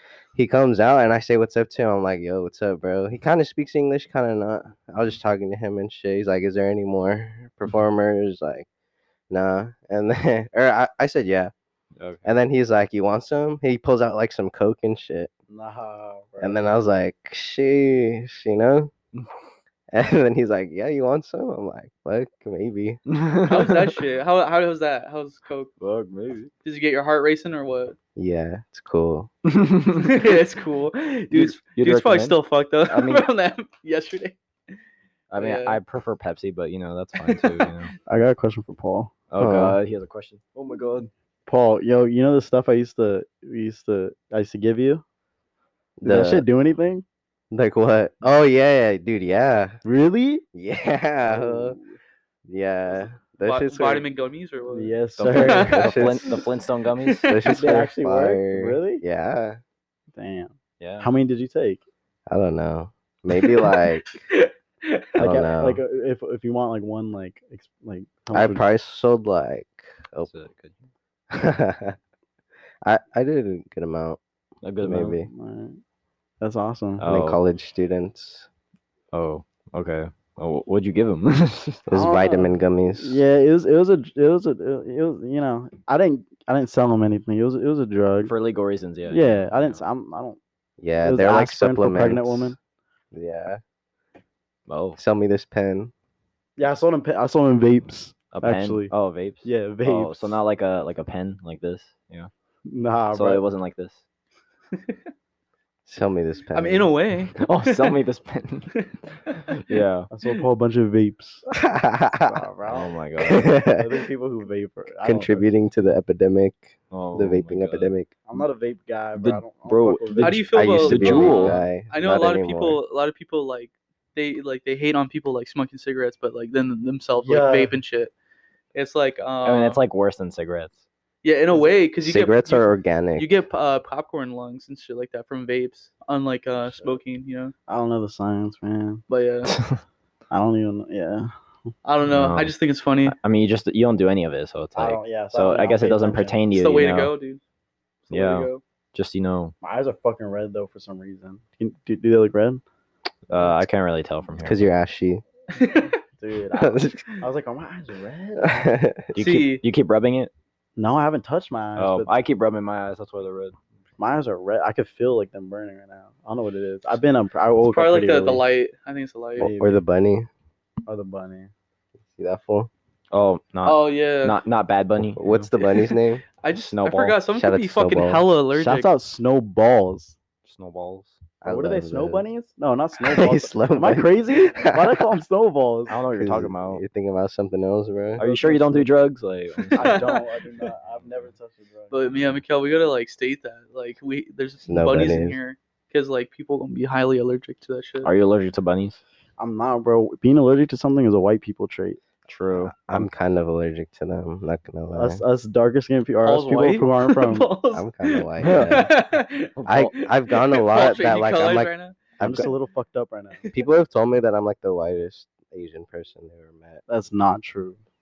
He comes out and I say, What's up to him? I'm like, Yo, what's up, bro? He kind of speaks English, kind of not. I was just talking to him and shit. He's like, Is there any more performers? Like, nah. And then, or I, I said, Yeah. Okay. And then he's like, You want some? He pulls out like some Coke and shit. Nah, And then I was like, Sheesh, you know? And then he's like, Yeah, you want some? I'm like, Fuck, maybe. How was that shit? How how was that? How was Coke? Fuck, maybe. Did you get your heart racing or what? Yeah, it's cool. it's cool. Dude's, You'd dude's probably recommend? still fucked up I mean- from that yesterday. I mean, Yeah. I prefer Pepsi, but you know that's fine too. You know? I got a question for Paul. Oh Uh-huh. God, he has a question. Oh my God. Paul, yo, you know the stuff I used to, we used to, I used to give you. Did The- that shit do anything? Like what? Oh yeah, dude. Yeah, Really? yeah, yeah. That Vi- shit's vitamin gummies or what? Yes, The, sir. Sorry. Flint- the That's Flint, just- the Flintstone gummies. That shit's They were actually work? fire. Really? Yeah. Damn. Yeah. How many did you take? I don't know. Maybe like I Like, don't uh, know. like uh, if if you want like one like ex- like how much I would- probably sold like. Oh, That's a good, I I did a good amount. a good Maybe. amount. Alright. That's awesome. Uh, Like Oh. college students. Oh, okay. Oh, wh- what'd you give him? It was Oh. vitamin gummies. yeah, it was it was a dr- it was a it was you know I didn't I didn't sell him anything. It was it was a drug. For legal reasons, yeah. yeah, I didn't. s- I'm, I don't. Yeah, it was they're like aspirin for supplements. pregnant women. Yeah. Oh, Sell me this pen. Yeah, I sold him. pa- I sold him vapes. a pen. Actually. Oh, vapes. Yeah, vapes. Oh, so not like a like a pen like this. Yeah. nah, so it bro. wasn't like this. Sell me this pen. I mean, in a way. Oh, sell me this pen. yeah. I sold Paul a bunch of vapes. Nah, Oh bro. my god. I think people who vapor Contributing to the epidemic. Oh, the my vaping God. epidemic. I'm not a vape guy, bro. The- I don't, I don't bro, fuck with the vape. How do you feel I about used to the be a jewel? vape guy. I know a not lot of anymore. people. A lot of people like they like they hate on people like smoking cigarettes, but like then themselves Yeah. like vape and shit. It's like um, I mean, it's like worse than cigarettes. yeah, in a way, because you cigarettes get, you, are organic. you get uh, popcorn lungs and shit like that from vapes, unlike uh, smoking, you know. I don't know the science, man. But yeah, I don't even. Yeah. I don't know. I No. just think it's funny. I mean, you just you don't do any of it, so it's I like. don't. Yeah. So don't I guess it pay doesn't attention. pertain to you. It's the way you to know? go, dude. It's the way to Yeah. go. Just you know, My eyes are fucking red though for some reason. Can, do, do they look red? uh, I can't really tell from here. Because you're ashy. Dude, I, See, I was like, are my eyes red? you See- keep you keep rubbing it. No, I haven't touched my eyes. Oh, but I keep rubbing my eyes. That's why they're red. my eyes are red. I could feel like them burning right now. I don't know what it is. I've been up. I It's woke up probably like pretty the, the early. light. I think it's the light. or or the bunny. or the bunny. See that fool? Oh, not Oh yeah. not not Bad Bunny. What's the bunny's name? I just Snowball. I forgot some Shout could out be to fucking Snowball. hella allergic. Shouts out snowballs. snowballs? I what are they? love Snow that. bunnies? No, not Hey, snowballs. slow Am I bunny. crazy? Why do I call them snowballs? I don't know what you're 'Cause talking about. You're thinking about something else, bro. Are you sure you don't do drugs? Like, I don't. I do not. I've never touched a drug. But yeah, Mikhail, we gotta like state that like we there's No bunnies in bunnies. here because like people gonna be highly allergic to that shit. are you allergic to bunnies? I'm not, bro. Being allergic to something is a white people trait. True. Uh, I'm kind of allergic to them. Not gonna lie. uh, Us, us darker skinned people, or us Paul's people white? who aren't from. Balls. I'm kind of like. that. I I I've gone a lot that like I'm like I'm I've just a got- little fucked up right now. people have told me that I'm like the whitest Asian person they ever met. That's not true,